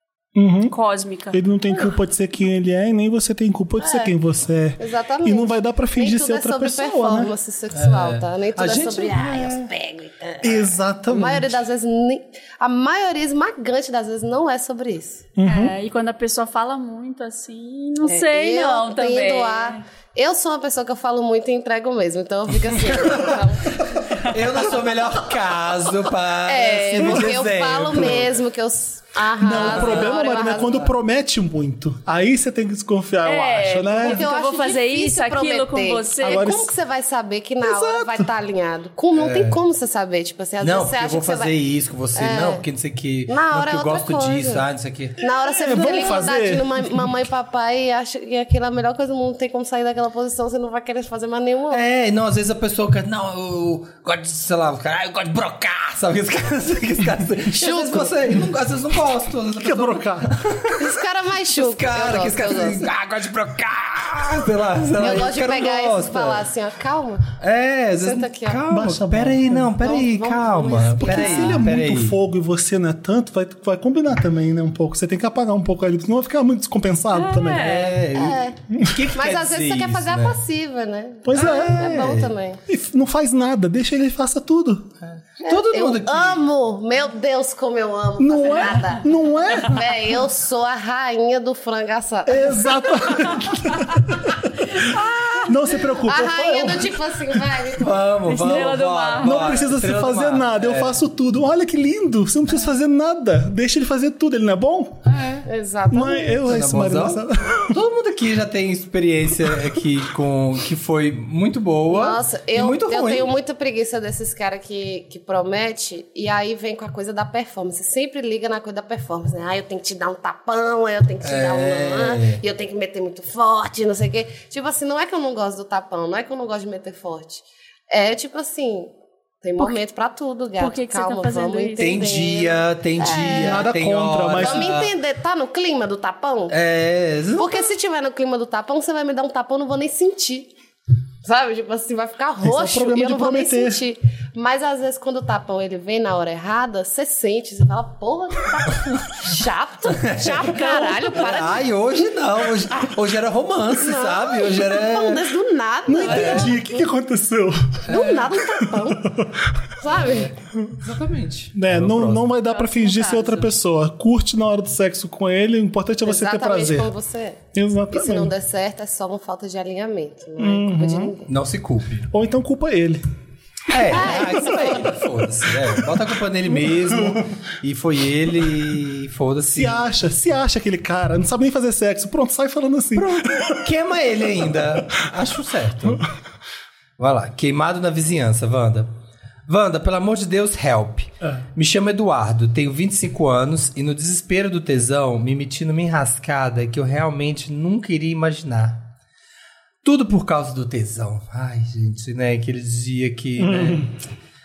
Uhum. Cósmica. Ele não tem culpa de ser quem ele é e nem você tem culpa de ser quem você é. Exatamente. E não vai dar pra fingir Nem ser outra tudo é sobre pessoa, né? performance sexual, tá? Nem tudo A é gente- sobre. Ai, eu pego. e tal." A Exatamente. maioria das vezes. nem- A maioria esmagante das vezes não é sobre isso. É, e quando a pessoa fala muito assim, não É, sei eu não tenho também. doar- Eu sou uma pessoa que eu falo muito e entrego mesmo, então eu fico assim. Eu não sou o melhor caso para é, ser um porque eu exemplo. falo mesmo que eu s- arraso. Não, o na problema, hora eu Marina, é arraso quando na hora. promete muito. Aí você tem que desconfiar, É, eu acho, né? Porque eu, Eu acho vou fazer difícil isso, aquilo com prometer. você. Agora como isso- É. que você vai saber que na hora vai estar alinhado? Como, não tem como você saber. Tipo assim, às Não, vezes você porque acha eu vou que você fazer vai. É. isso com você. Não, porque não sei o que. Na não, hora porque é eu outra gosto coisa. disso, ah, não sei o que. Na hora você vamos fica ali fazer. grudadinho ma- mamãe e papai e acha que aquilo é a melhor coisa do mundo. Não tem como sair daquela posição, você não vai querer fazer mais nenhuma. É, e não, às vezes a pessoa quer, não, eu gosto de, sei lá, o cara, ah, eu gosto de brocar, sabe? Os caras, os caras, às vezes você, não- às vezes não gosto, às vezes a Que é pessoa, brocar. Os caras mais os chucos. caras, que os caras, eu gosto. ah, gosto de brocar, sei lá, sei lá. Eu e gosto os de caras não pegar isso e gostam. falar assim, ó, calma. É, às vezes, Senta aqui, ó. calma, Baixa a pera aí, não, pera aí, Vamos- vamos- calma, vamos- pera Porque aí, se ele é pera muito aí. fogo e você não é tanto, vai, vai combinar também, né? Um pouco. Você tem que apagar um pouco ali, senão vai ficar muito descompensado também. É, É. que que Mas quer às vezes dizer você quer isso, fazer né? a passiva, né? Pois É é. bom também. E f- não faz nada, deixa ele faça tudo. Todo eu mundo aqui. amo, meu Deus, como eu amo Não fazer é? nada. Não é? Véi, eu sou a rainha do frango assado. Exatamente. não se preocupe. A eu fa- rainha eu- do tipo assim, vai. me conta. Vamos, vamos, Estrela do bora, mar. Não bora, precisa se estrela do fazer mar, nada, eu é. faço tudo. Olha que lindo, você não precisa É. fazer nada. Deixa ele fazer tudo, ele não é Tá bom? Exatamente. Mas eu, Você esse não é marido. bonzão? Todo mundo aqui já tem experiência aqui com que foi muito boa. Nossa, e eu, muito eu ruim. tenho muita preguiça desses caras que, que promete e aí vem com a coisa da performance. Sempre liga na coisa da performance. Né? Ah, eu tenho que te dar um tapão, eu tenho que te dar É. um. E eu tenho que meter muito forte, não sei o quê. Tipo assim, não é que eu não gosto do tapão, não é que eu não gosto de meter forte. É tipo assim, tem momento pra tudo, gato. por que que você tá Calma, fazendo vamos isso? Tem entender. dia, tem dia, Nada tem contra, hora. mas- É. Vamos entender, tá no clima do tapão? É, Porque se tiver no clima do tapão, você vai me dar um tapão, eu não vou nem sentir. Sabe? Tipo assim, vai ficar é o roxo problema e eu de não vou nem prometer. sentir. Mas às vezes, quando o tapão ele vem na hora errada, você sente, você fala, porra, tá chato, chato, caralho, para de. ai, hoje não. Hoje, hoje era romance, sabe? Hoje Tapão era. desse do nada, Não entendi, o que, que aconteceu? do nada um tapão. Sabe? Exatamente. Né, Era o não, próximo. não vai dar pra fingir ser outra pessoa. Curte na hora do sexo com ele, o importante é você ter Exatamente prazer. como você é. E Exatamente. Uhum. se não der certo, é só uma falta de alinhamento. Não é culpa de ninguém. Não se culpe. Ou então culpa ele. É, ah, isso aí. Foda-se. é. Bota a culpa nele mesmo. E foi ele. e Foda-se. Se acha, se acha aquele cara, não sabe nem fazer sexo. Pronto, sai falando assim. Queima ele ainda. Acho certo. Vai lá. Queimado na vizinhança, Wanda. Wanda, pelo amor de Deus, help. É. Me chamo Eduardo, tenho 25 anos e no desespero do tesão me meti numa enrascada que eu realmente nunca iria imaginar. Tudo por causa do tesão. Ai, gente, né? Aquele dia que. né,